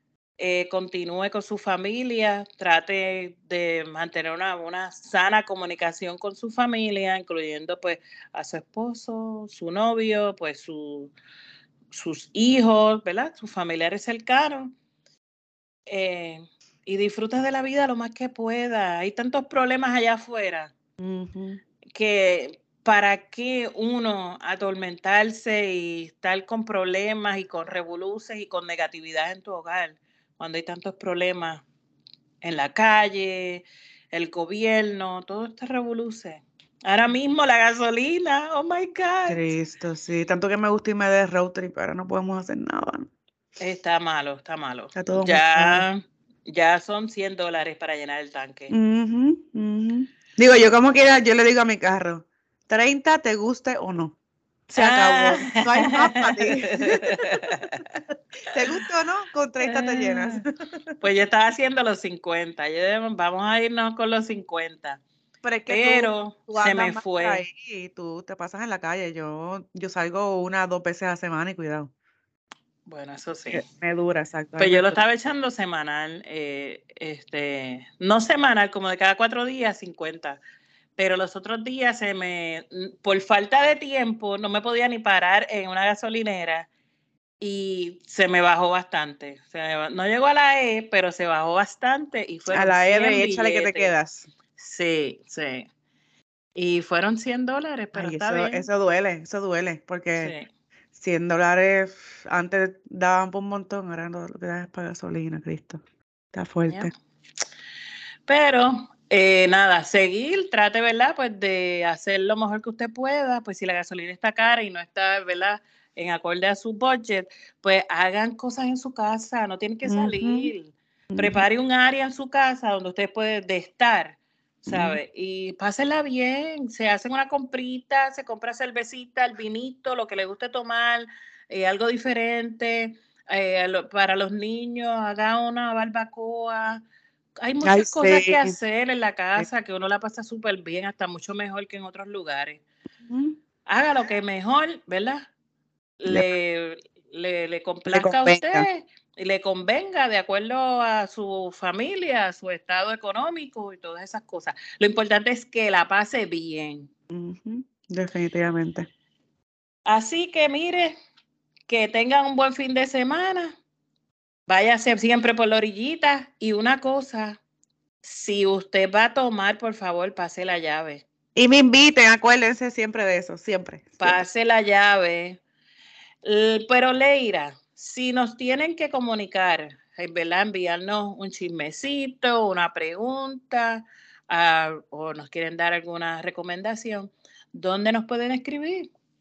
Eh, continúe con su familia, trate de mantener una, una, sana comunicación con su familia, incluyendo pues a su esposo, su novio, pues su, sus hijos, ¿verdad? Sus familiares cercanos. Eh, y disfruta de la vida lo más que pueda. Hay tantos problemas allá afuera que para qué uno atormentarse y estar con problemas y con revoluces y con negatividad en tu hogar cuando hay tantos problemas en la calle, el gobierno, todo este revoluce. Ahora mismo la gasolina, oh my God. Cristo, sí, tanto que me gusta irme de road trip, ahora no podemos hacer nada. Está malo, está malo. Está todo ya, ya son 100 dólares para llenar el tanque. Digo, yo como quiera, yo le digo a mi carro, 30 te guste o no. Se acabó. Ah. No hay más para ti. ¿Te gusta o no? Con 30 te llenas. pues yo estaba haciendo los 50. vamos a irnos con los 50. Pero, es que se me fue. y tú te pasas en la calle. Yo, yo salgo una dos veces a semana y cuidado. Bueno, eso sí. Me dura, exacto. Pero yo lo estaba echando semanal, eh, este, no semanal, como de cada cuatro días, 50. Pero los otros días se me, por falta de tiempo, no me podía ni parar en una gasolinera y se me bajó bastante. no llegó a la E, pero se bajó bastante y fue a la E de échale que te quedas. Sí, sí. Y fueron 100 dólares, pero está eso, bien. Eso duele, eso duele, porque 100 dólares antes daban por un montón, ahora lo que das es para gasolina, Cristo. Está fuerte. Pero eh, nada, seguir, trate, ¿verdad? Pues de hacer lo mejor que usted pueda, pues si la gasolina está cara y no está, ¿verdad? En acorde a su budget, pues hagan cosas en su casa, no tienen que salir. Prepare un área en su casa donde usted puede estar, ¿sabe? Y pásenla bien, se hacen una comprita, se compra cervecita, el vinito, lo que le guste tomar, eh, algo diferente. Eh, para los niños, haga una barbacoa, hay muchas cosas que hacer en la casa que uno la pasa súper bien, hasta mucho mejor que en otros lugares. Haga lo que mejor, ¿verdad? Le, le, le complazca a usted y le convenga de acuerdo a su familia, a su estado económico y todas esas cosas. Lo importante es que la pase bien. Definitivamente. Así que mire, que tengan un buen fin de semana Váyase siempre por la orillita. Y una cosa, si usted va a tomar, por favor, pase la llave. Y me inviten, acuérdense siempre de eso, siempre. Pase la llave. Pero Leira, si nos tienen que comunicar, ¿verdad? enviarnos un chismecito, una pregunta, ah, o nos quieren dar alguna recomendación, ¿dónde nos pueden escribir?